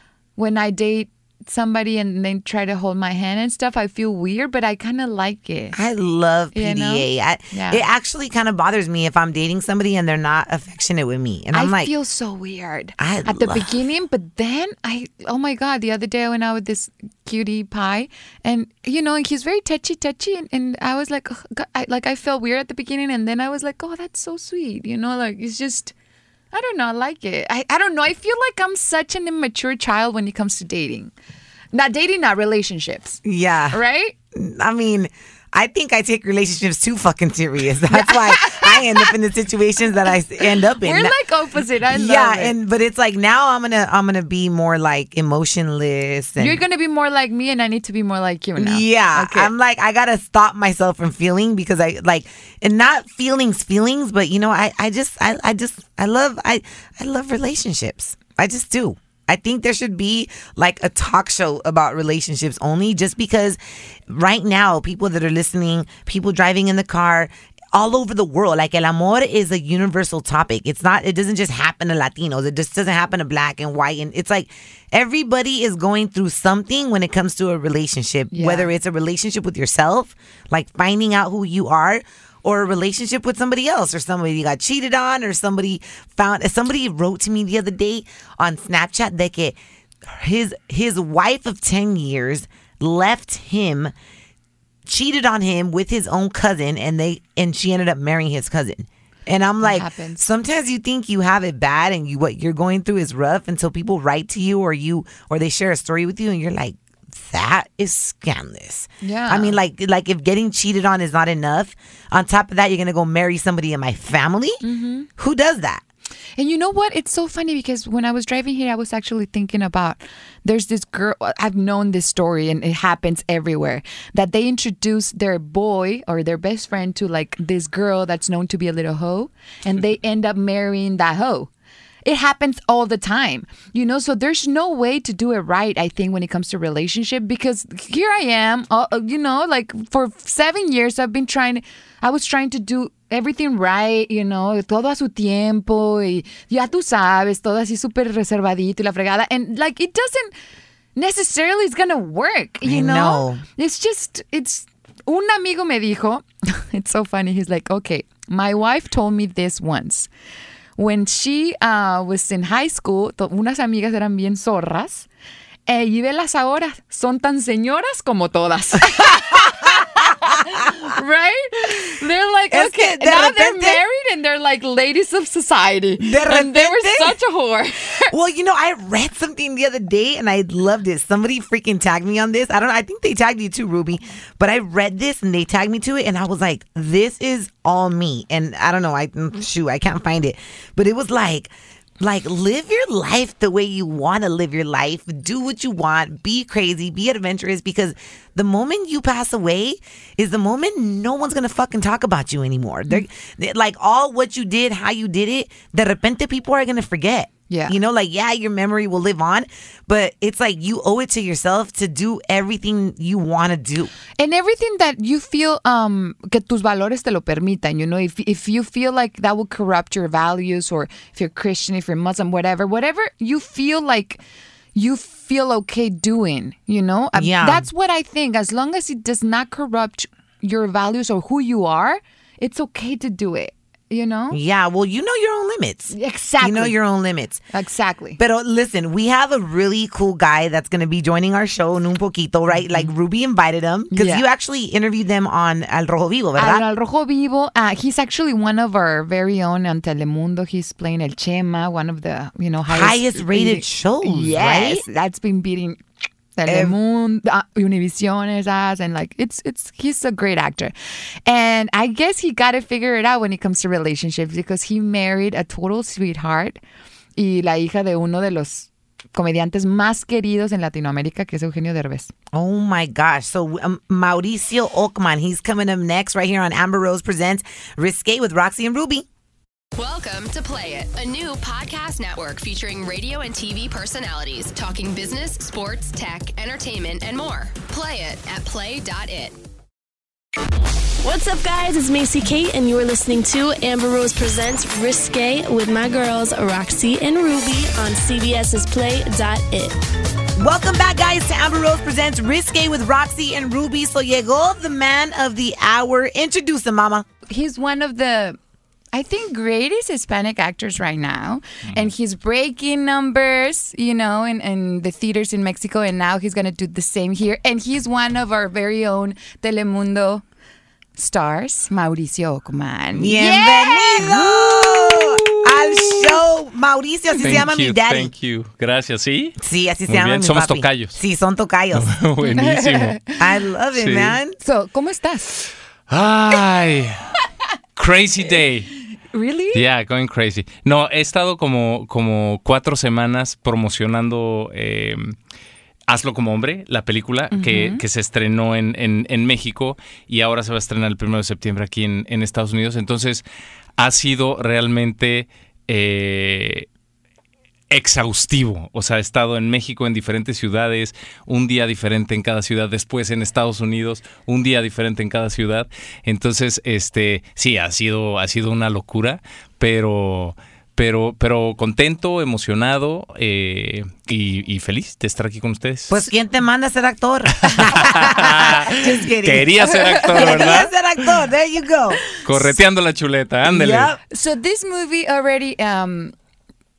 when i date somebody and they try to hold my hand and stuff i feel weird but i kind of like it I love PDA. You know? I, Yeah. It actually kind of bothers me if I'm dating somebody and they're not affectionate with me. And i I'm like, feel so weird I at the love- beginning but then i oh my god the other day i went out with this cutie pie and you know and he's very touchy touchy and, and i was like ugh, God, I, like i felt weird at the beginning and then i was like oh that's so sweet you know like it's just i don't know i like it i, I don't know i feel like i'm such an immature child when it comes to dating not dating not relationships yeah. right I mean, I think I take relationships too fucking serious. That's why I end up in the situations that I s- end up in. we're like opposite i love yeah, it. and but it's like now I'm gonna I'm gonna be more like emotionless and you're gonna be more like me and i need to be more like you now Yeah, okay I'm like I gotta stop myself from feeling because I like and not feelings, feelings, but you know I I just I I just I love I I love relationships. I just do. I think there should be like a talk show about relationships only, just because right now people that are listening, people driving in the car. All over the world, like el amor is a universal topic. It's not. It doesn't just happen to Latinos. It just doesn't happen to black and white. And it's like everybody is going through something when it comes to a relationship, Yeah. whether it's a relationship with yourself, like finding out who you are, or a relationship with somebody else, or somebody you got cheated on, or somebody found. Somebody wrote to me the other day on Snapchat that que his his wife of ten years left him, cheated on him with his own cousin, and they and she ended up marrying his cousin. And I'm like, happens. sometimes you think you have it bad and you what you're going through is rough until people write to you or you or they share a story with you and you're like that is scandalous. Yeah. I mean like like if getting cheated Mm-hmm. on is not enough, on top of that you're going to go marry somebody in my family? Who does that? And you know what? It's so funny because when I was driving here, I was actually thinking about there's this girl, I've known this story and it happens everywhere that they introduce their boy or their best friend to like this girl that's known to be a little hoe and they end up marrying that hoe. It happens all the time, you know. So there's no way to do it right. I think when it comes to relationship, because here I am, uh, uh, you know, like for seven years I've been trying. I was trying to do everything right, you know, todo a su tiempo y ya tú sabes, todo así súper reservadito y la fregada. And like it doesn't necessarily is gonna work, you I know. It's just it's un amigo me dijo, it's so funny. He's like, okay, my wife told me this once. When she uh, was in high school, to- unas amigas eran bien zorras. Eh, y velas ahora, son tan señoras como todas. right? They're like, Es que okay, de now they're repente- married and they're like ladies of society. and they were repente- such a whore. Well, you know, I read something the other day and I loved it. Somebody freaking tagged me on this. I don't know. I think they tagged you too, Ruby. But I read this and they tagged me to it and I was like, this is all me. And I don't know. I mm, shoot, I can't find it. But it was like like live your life the way you want to live your life. Do what you want. Be crazy. Be adventurous because the moment you pass away is the moment no one's going to fucking talk about you anymore. They're, they like all what you did, how you did it, de repente people are going to forget. Yeah. You know, like, yeah, your memory will live on, but it's like you owe it to yourself to do everything you want to do. and everything that you feel um que tus valores te lo permitan you know if if you feel like that will corrupt your values or if you're christian if you're muslim whatever whatever you feel like you feel okay doing you know Um, Yeah. that's what i think as long as it does not corrupt your values or who you are it's okay to do it you know Yeah. Well, you know your own limits. Exactly. You know your own limits. exactly But uh, listen, we have a really cool guy that's going to be joining our show in un poquito, right? Like Ruby invited him because Mm-hmm. Yeah. you actually interviewed them on Al Rojo Vivo, ¿verdad? Al Rojo Vivo, uh, he's actually one of our very own on Telemundo. He's playing El Chema, one of the you know highest, Highest rated shows, Yes, that's been beating Telemundo, uh, Univision's ass, and like it's it's he's a great actor, and I guess he got to figure it out when it comes to relationships because he married a total sweetheart y la hija de uno de los comediantes más queridos en Latinoamérica, que es Eugenio Derbez. Oh my gosh. So um, Mauricio Ockman, he's coming up next right here on Amber Rose Presents Risque with Roxy and Ruby. Welcome to Play It, a new podcast network featuring radio and TV personalities talking business, sports, tech, entertainment, and more. Play it at play.it. What's up, guys? It's Macy Kate, and you're listening to Amber Rose Presents Risque with my girls, Roxy and Ruby, on CBS's Play.it. Welcome back, guys, to Amber Rose Presents Risque with Roxy and Ruby. So llegó the man of the hour. Introduce him, mama. he's one of the I think greatest Hispanic actors right now, Mm-hmm. and he's breaking numbers, you know, in, in the theaters in Mexico, and now he's gonna do the same here. And he's one of our very own Telemundo stars, Mauricio Ockman. Bienvenido al show. Mauricio, así se Thank llama you, mi daddy. Thank you. Gracias. ¿Sí? Sí, así se Muy llama bien, mi somos papi. tocayos. Sí, son tocayos. Buenísimo. I love it, Sí. man. So, ¿cómo estás? Ay. Crazy day. Really? Yeah, going crazy. No, he estado como, como cuatro semanas promocionando eh, Hazlo como hombre, la película que, que se estrenó en, en- en México y ahora se va a estrenar el 1 de septiembre aquí en, en Estados Unidos. Entonces, ha sido realmente... eh, exhaustivo. O sea, he estado en México en diferentes ciudades, un día diferente en cada ciudad, después en Estados Unidos, un día diferente en cada ciudad. Entonces, este, sí, ha sido, ha sido una locura, pero. Pero, pero contento, emocionado eh, y, y feliz de estar aquí con ustedes. Pues, ¿quién te manda a ser actor? Just kidding. Quería ser actor, Quería ¿verdad? ser actor. There you go. Correteando la chuleta, ándele. Yup. So this movie already um